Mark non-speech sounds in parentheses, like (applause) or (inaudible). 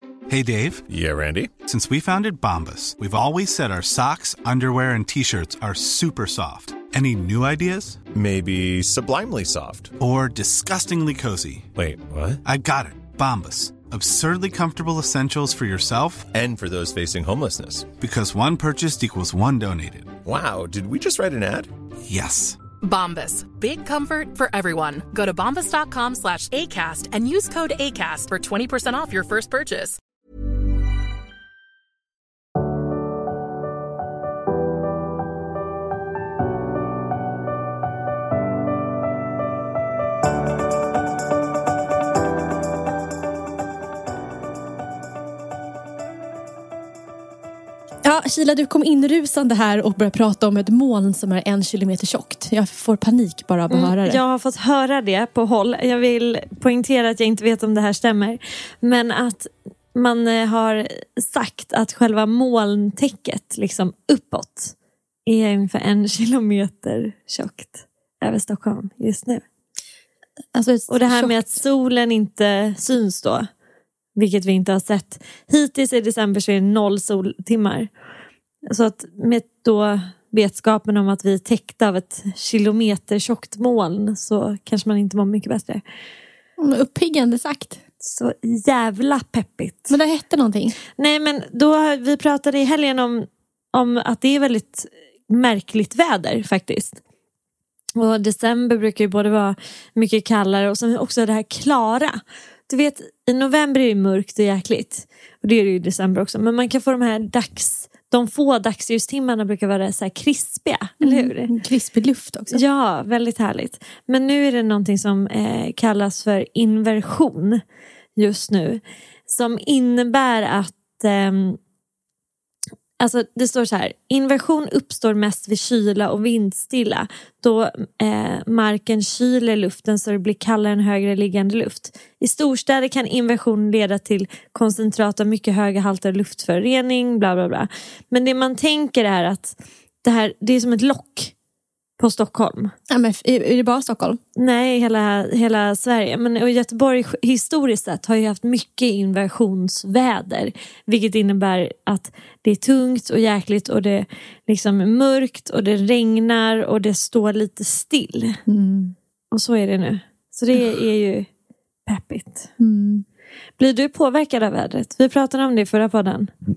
Hey, Dave. Yeah, Randy. Since we founded Bombus, we've always said our socks, underwear, and T-shirts are super soft. Any new ideas? Maybe sublimely soft. Or disgustingly cozy. Wait, what? I got it. Bombus. Absurdly comfortable essentials for yourself. And for those facing homelessness. Because one purchased equals one donated. Wow, did we just write an ad? Yes. Bombas. Big comfort for everyone. Go to bombas.com slash ACAST and use code ACAST for 20% off your first purchase. Ja, Kila, du kom inrusande här och började prata om ett moln som är en kilometer tjockt. Jag får panik bara av att höra det. Mm, Jag har fått höra det på håll. Jag vill poängtera att jag inte vet om det här stämmer. Men att man eh, har sagt att själva molntäcket liksom uppåt är ungefär en (laughs) kilometer tjockt över Stockholm just nu. Alltså, ett Och det här tjockt- med att solen inte syns då, vilket vi inte har sett. Hittills i december så är det noll soltimmar. Så att med då vetskapen om att vi är täckta av ett kilometer tjockt moln så kanske man inte mår mycket bättre. Mm, Uppiggande sagt. Så jävla peppigt. Men det hette någonting. Nej men då, har- vi pratade i helgen om, om att det är väldigt märkligt väder faktiskt. Och december brukar ju både vara mycket kallare och sen också det här klara. Du vet, i november är det mörkt och jäkligt. Och det är det ju i december också. Men man kan få de här dags... De få dagsljustimmarna brukar vara så här krispiga, eller hur? Mm, Krispig luft också. Ja, väldigt härligt. Men nu är det någonting som eh, kallas för inversion just nu. Som innebär att... ehm, alltså det står så här. Inversion uppstår mest vid kyla och vindstilla. Då eh, marken kyler luften så det blir kallare än högre liggande luft. I storstäder kan inversion leda till koncentrat av mycket höga halter av luftförorening. Bla, bla, bla. Men det man tänker är att det, här, det är som ett lock på Stockholm. Ja, men, f- är är det bara Stockholm? Nej, hela, hela Sverige. Men och Göteborg historiskt sett har ju haft mycket inversionsväder. Vilket innebär att det är tungt och jäkligt och det liksom är mörkt och det regnar och det står lite still. Och så är det nu. Så det är ju peppigt. Blir du påverkad av vädret? Vi pratade om det i förra podden.